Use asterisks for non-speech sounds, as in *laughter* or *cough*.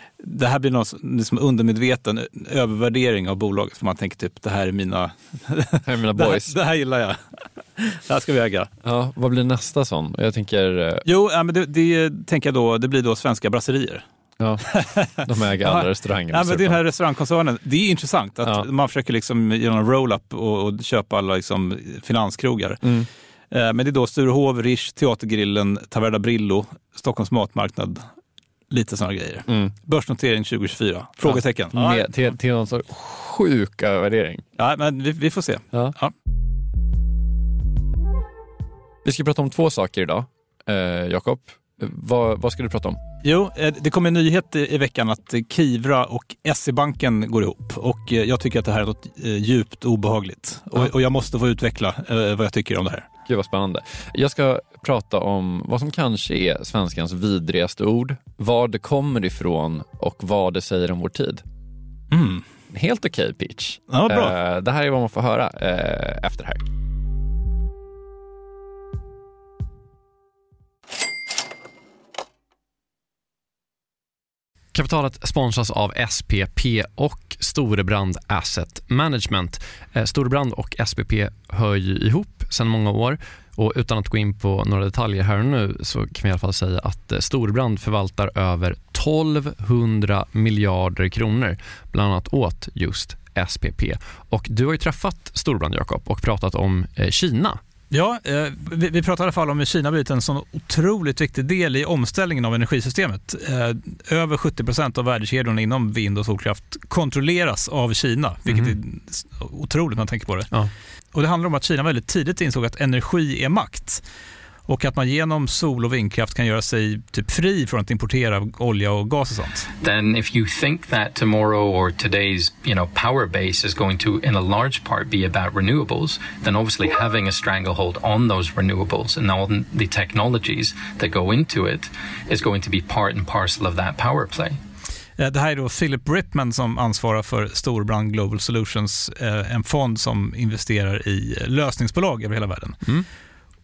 det här blir någon liksom undermedveten övervärdering av bolaget. För man tänker typ, det här är mina, Här är mina *laughs* det boys. här, det här gillar jag. Det här ska vi äga. Ja, vad blir nästa sån? Jag tänker, eh, Jo, ja, men det, det tänker jag då, det blir då svenska brasserier. ja, de äger alla *laughs* restauranger. Ja, men den här restaurangkoncernen, det är intressant att Ja. man försöker liksom göra en roll-up och, och köpa alla liksom finanskrogar. Mm. Eh, Men det är då Sturehov, Rish, Teatergrillen, Taverna Brillo, Stockholms matmarknad, lite sådana grejer. Mm. Börsnotering 2024? Frågetecken. Ja, Med, till, till någon sorts sjuk övervärdering. ja, men vi, vi får se. Ja. Ja. Vi ska prata om två saker idag. Eh, Jakob, vad, vad ska du prata om? Jo, eh, det kom en nyhet i veckan att Kivra och SE-banken går ihop. Och eh, jag tycker att det här är något eh, djupt obehagligt. Och, och jag måste få utveckla vad jag tycker om det här. Gud vad spännande. Jag ska prata om vad som kanske är svenskans vidrigaste ord, var det kommer ifrån och vad det säger om vår tid. Mm. Helt okej pitch. Ja, bra. Eh, det här är vad man får höra eh, efter det här. Kapitalet sponsras av SPP och Storebrand Asset Management. Eh, Storebrand och SPP hör ju ihop sedan många år och utan att gå in på några detaljer här och nu så kan vi i alla fall säga att eh, Storbrand Storebrand förvaltar över 1200 miljarder kronor bland annat åt just SPP. Och du har ju träffat Storebrand, Jakob, och pratat om eh, Kina. Ja, eh, vi, vi pratar i alla fall om hur Kina blivit en sån otroligt viktig del i omställningen av energisystemet. Eh, över 70 procent av värdekedjorna inom vind och solkraft kontrolleras av Kina, vilket är s- otroligt när man tänker på det. Ja. Och Det handlar om att Kina väldigt tidigt insåg att energi är makt och att man genom sol och vindkraft kan göra sig typ fri från att importera olja och gas och sånt. then if you think that tomorrow or today's you know power base is going to in a large part be about renewables then obviously having a stranglehold on those renewables and all the technologies that go into it is going to be part and parcel of that power play Eh, Det här är då Philip Ripman som ansvarar för Storbrand Global Solutions, eh, en fond som investerar i lösningsbolag över hela världen. Mm.